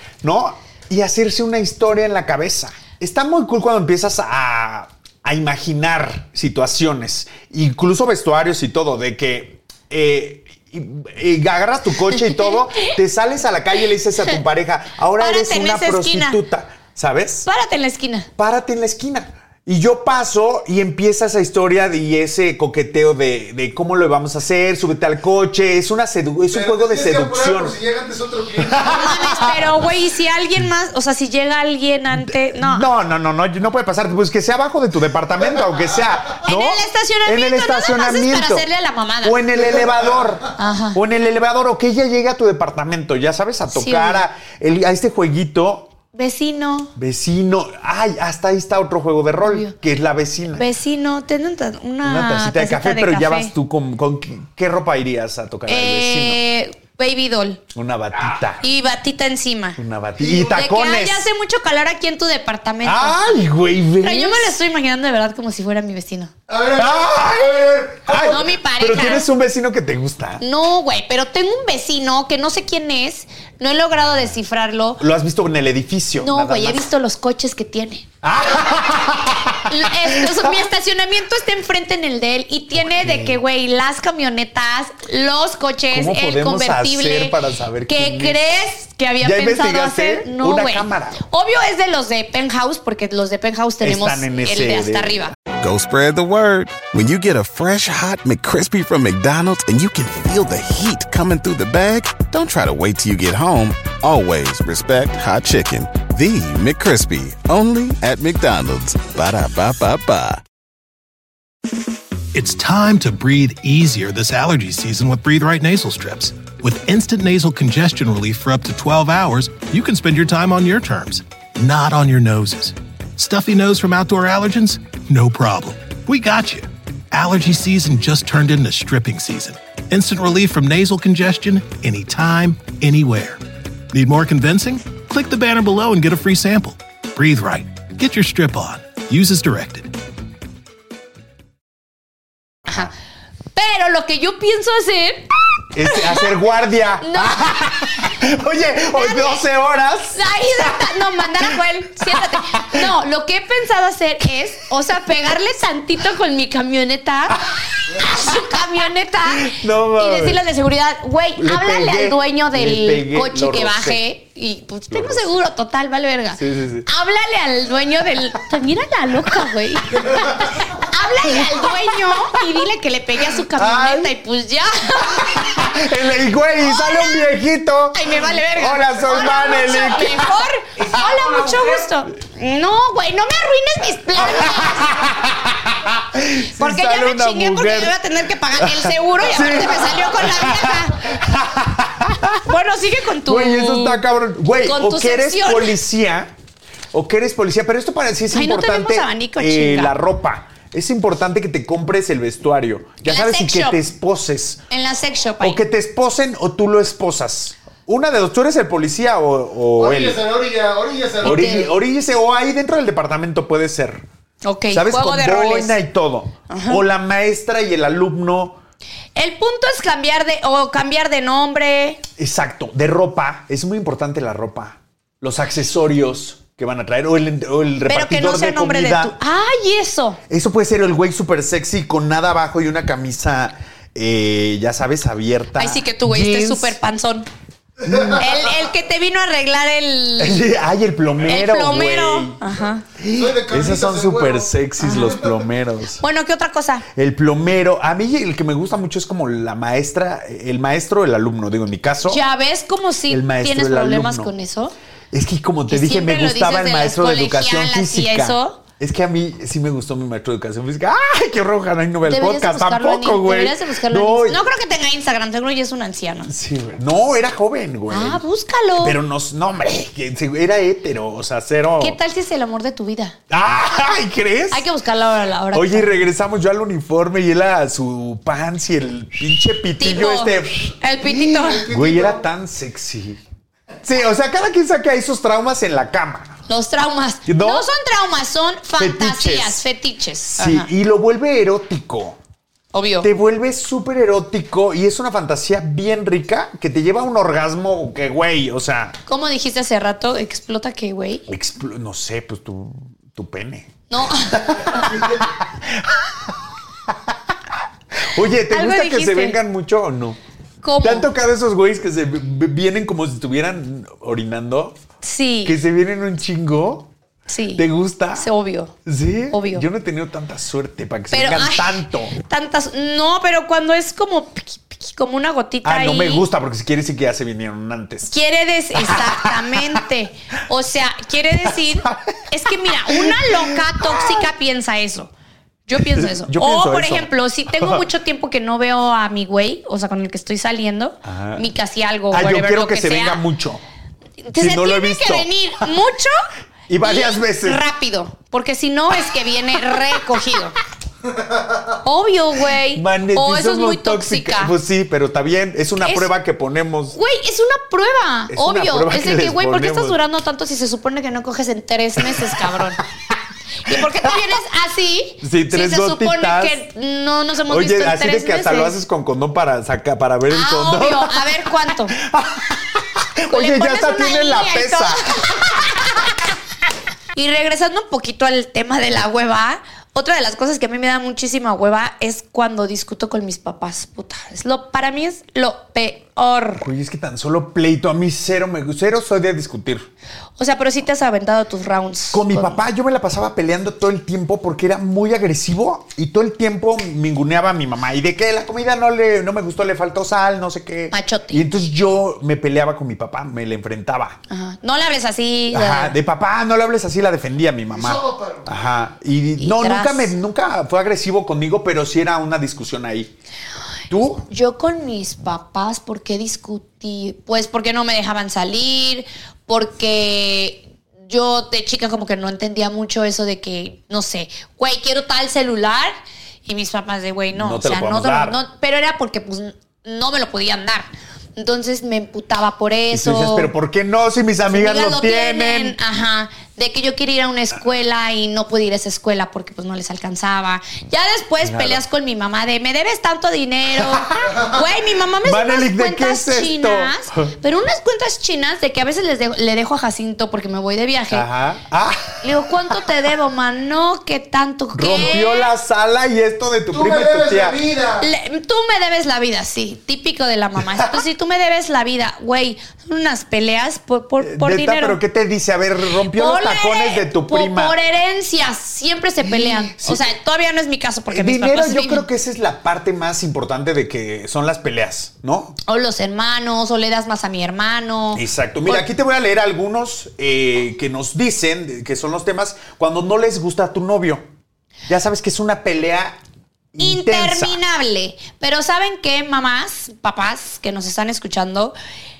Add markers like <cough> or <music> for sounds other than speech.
¿no? Y hacerse una historia en la cabeza. Está muy cool cuando empiezas a, a imaginar situaciones, incluso vestuarios y todo, de que... eh, y- y agarras tu coche <laughs> y todo, te sales a la calle y le dices a tu pareja, ahora Párate eres en una esa esquina. prostituta. ¿sabes? Párate en la esquina. Párate en la esquina. Y yo paso y empieza esa historia de- y ese coqueteo de, de cómo lo vamos a hacer, súbete al coche, es, una sedu- es un Pero juego de tienes que apurar seducción. por Si llega antes otro <laughs> cliente. No mames, pero güey, ¿y si alguien más, o sea, si llega alguien antes, no. No, no, no, no, no puede pasar, pues que sea abajo de tu departamento, aunque sea, ¿no? En el estacionamiento, En nada el más es para estacionamiento. hacerle a la mamada. O en el elevador. Ajá. O en el elevador, o que ella llegue a tu departamento, ya sabes, a Sí, tocar a, el- a este jueguito Vecino, vecino. Ay, hasta ahí está otro juego de rol, Obvio. Ah, que es la vecina. vecino, ten un ta- una, Una tacita de café, pero ya vas tú con, con qué, qué ropa irías a tocar Eh, baby doll al vecino. Una batita. y batita encima. Una batita. Y De que tacones. ay, hace mucho calor aquí en tu departamento. Ay, güey, ¿ves? Pero yo me lo estoy imaginando de verdad como si fuera mi vecino. A ver, a Ay, ver. ay, No, mi pareja. Pero tienes un vecino que te gusta. No, güey, pero tengo un vecino que no sé quién es, no he logrado descifrarlo. Lo has visto en el edificio. No, nada güey, he más. visto <laughs> los coches que tiene. Es- o sea, mi estacionamiento está enfrente en el de él y tiene de que, güey, las camionetas, los coches, ¿Cómo el podemos convertible. hacer para saber ¿Qué quién es? crees que había ¿Ya pensado investigaste? hacer? No, Una güey. cámara. Obvio es de los de Penthouse, porque los de Penthouse tenemos Están en el ese de hasta de- arriba. Go spread the word. When you get a fresh hot McCrispy from McDonald's and you can feel the heat coming through the bag, don't try to wait till you get home. Always respect hot chicken. The McCrispy, only at McDonald's. Ba da ba ba ba. It's time to breathe easier this allergy season with Breathe Right Nasal Strips. With instant nasal congestion relief for up to 12 hours, you can spend your time on your terms, not on your noses. Stuffy nose from outdoor allergens? No problem. We got you. Allergy season just turned into stripping season. Instant relief from nasal congestion anytime, anywhere. Need more convincing? Click the banner below and get a free sample. Breathe Right. Get your strip on. Use as directed. Ajá. Pero lo que yo pienso hacer. Es hacer guardia. No, <laughs> Oye, hoy 12 horas. ahí está. No, mandar a Joel. Siéntate. No, lo que he pensado hacer es, o sea, pegarle tantito con mi camioneta <laughs> a su camioneta No mames. y decirle de seguridad, güey, Le háblale pegué, al dueño le del pegué, coche lo que rocé. baje y pues tengo rocé. seguro, total, vale verga. Sí, sí, sí. Háblale al dueño del. <laughs> Te mira la loca, güey. Háblale al dueño y dile que le pegué a su camioneta y Ay. pues ya. El, el güey, y sale un viejito. Ay, me vale verga. Hola, soy Manelik. mucho Mejor. Hola, mucho gusto. No, güey, no me arruines mis <laughs> planes. Sí, Porque ya sale me una chingué porque yo mujer. iba a tener que pagar el seguro y aparte me salió con la <laughs> vieja. Bueno, sigue con tu. Güey, eso está cabrón. Güey, con o tu que eres sección. policía, o que eres policía, pero esto para sí es Ay, no tenemos importante. abanico, eh, chinga. la ropa. Es importante que te compres el vestuario. Ya En la sabes, y sex que shop. te esposes. En la sex shop. ahí. O que te esposen o tú lo esposas. Una de dos, tú eres el policía o, o él. Orillas a la orilla, orillas a la orilla. Oríllese, oríllese, o ahí dentro del departamento puede ser. Ok, ¿Sabes? juego Con de roles. boina y todo. O la maestra y el alumno. El punto es cambiar de. O cambiar de nombre. Exacto, de ropa. Es muy importante la ropa. Los accesorios que van a traer o el, o el Pero repartidor que no sea de nombre comida. de tu. ¡Ay, eso! Eso puede ser el güey súper sexy con nada abajo y una camisa, eh, ya sabes, abierta. Ay, sí que tú, güey, Jeans. Mm. estés súper panzón. El, el que te vino a arreglar Eh. el. <laughs> Ay, el plomero. el plomero. güey. Ajá. Soy de camisas Esos son de súper huevo. sexys los plomeros. Bueno, ¿qué otra cosa? El plomero. A mí el que me gusta mucho es como la maestra, el maestro, el alumno. Digo, en mi caso. ¿Ya ves como si El maestro, tienes el problemas alumno. con eso? Es que como te Y dije, siempre me lo gustaba dices el de las maestro de educación colegialas y física. eso. Es que a mí sí me gustó mi maestro de educación física. ¡Ay, qué roja! Ay, no ve el Deberías de podcast buscarlo en tampoco, in- güey. Deberías de buscarlo en No, Insta- No creo que tenga Instagram, seguro ya es un anciano. sí, güey. No, era joven, güey. Ah, búscalo. Pero no, no, hombre, que se- era hétero, o sea, cero. ¿Qué tal si es el amor de tu vida? ¡Ay, crees! Hay que buscarlo ahora. la hora. Oye, y regresamos yo al uniforme y él a su pants y el pinche pitillo Tipo, este. El pitito. Güey, era tan sexy. Sí, o sea, cada quien saca esos traumas en la cama. Los traumas. ¿No? ¿No? son traumas, son fantasías, fetiches. Sí, Ajá. y lo vuelve erótico. Obvio. Te vuelve súper erótico y es una fantasía bien rica que te lleva a un orgasmo que, güey, o sea, Como dijiste hace rato, explota que, güey. explo- no sé, pues tu, tu pene. <laughs> No. Oye, ¿te Algo gusta que se dijiste. vengan mucho o no? ¿Cómo? ¿Te han tocado esos güeyes que se v- v- vienen como si estuvieran orinando? Sí. ¿Que se vienen un chingo? Sí. ¿Te gusta? Sí, obvio. ¿Sí? Obvio. Yo no he tenido tanta suerte para que se Pero, vengan ay, tanto. Tantas. No, pero cuando es como piqui, piqui, como una gotita Ah, no ahí. me gusta porque si quieres sí que ya se vinieron antes. Quiere <laughs> decir, exactamente. O sea, quiere decir, es que mira, una loca tóxica piensa eso. Yo pienso eso. Yo o, pienso por eso. ejemplo, si <laughs> tengo mucho tiempo que no veo a mi güey, o sea, con el que estoy saliendo, Ajá. mi casi algo, ah, yo whatever, quiero lo que, se sea, venga mucho. se si no lo he tiene visto. que <laughs> venir mucho Y varias veces. Rápido, porque si no es que <laughs> viene recogido. Obvio, güey. Manes, O sí eso es somos muy tóxica. Pues sí, pero está bien. Es una Es- prueba que ponemos. Güey, es una prueba, Es una obvio. prueba es que de que, les güey, ¿por qué estás ponemos. durando tanto si se supone que no coges en tres meses, cabrón? ¿Y por qué te vienes así? Sí, tres si se gotitas. supone que no nos hemos Oye, visto en así tres de que hasta meses. lo haces con condón para, saca, para ver el ah, condón. obvio. <laughs> A ver, ¿cuánto? Le Oye, ya pones está, una tiene la línea y pesa. todo. Y regresando un poquito al tema de la hueva, otra de las cosas que a mí me da muchísima hueva es cuando discuto con mis papás, puta. Es lo, para mí es lo peor. Oye, es que tan solo pleito. A mí cero me Cero soy de discutir. O sea, pero sí te has aventado tus rounds. Con mi papá yo me la pasaba peleando todo el tiempo porque era muy agresivo y todo el tiempo minguneaba a mi mamá. Y de que la comida no le no me gustó, le faltó sal, no sé qué. Machote. Y entonces yo me peleaba con mi papá, me le enfrentaba. Ajá. No le hables así. Ajá, eh. de papá, no le hables así, la defendía mi mamá. Ajá. Y, Y no, tras. nunca me, nunca fue agresivo conmigo, pero sí era una discusión ahí. ¿Tú? Yo con mis papás, ¿por qué discutí? Pues porque no me dejaban salir, porque yo de chica como que no entendía mucho eso de que, no sé, güey, quiero tal celular. Y mis papás de, güey, no, No o te lo sea, no, podemos te lo- dar. no- pero era porque pues no me lo podían dar. Entonces me emputaba por Y tú eso. dices, pero ¿por qué no? Si Mis mis amigas, lo, tienen. Ah, Ajá. De que yo quería ir a una escuela y no pude ir a esa escuela porque pues no les alcanzaba. Ya después peleas con mi mamá de me debes tanto <laughs> dinero. Güey, mi mamá me hizo Manelik, unas ¿de qué cuentas es esto? <laughs> chinas. Pero unas cuentas chinas de que a veces les dejo- le dejo a Jacinto porque me voy de viaje. Ajá. Ah, Le digo, ¿cuánto te debo, man? No, ¿qué tanto? ¿Qué? rompió la sala y esto de tu Tú prima me y tu debes tía. la vida. Le- tú me debes la vida, sí, típico de la mamá. Pues si tú me debes la vida, güey, son unas peleas por, por, por Eh, Neta, dinero. ¿Pero qué te dice? A ver, rompió Por los tacones de here- tu por- prima. Por herencias, siempre se pelean. O sea, todavía no es mi caso porque mis Dinero, papás yo viven- creo que esa es la parte más importante de que son las peleas, ¿no? O los hermanos, o le das más a mi hermano. Exacto. Mira, O- aquí te voy a leer algunos eh, que nos dicen de- que son los temas cuando no les gusta a tu novio. Ya sabes que es una pelea intensa. Interminable. Pero ¿saben qué, mamás, papás que nos están escuchando?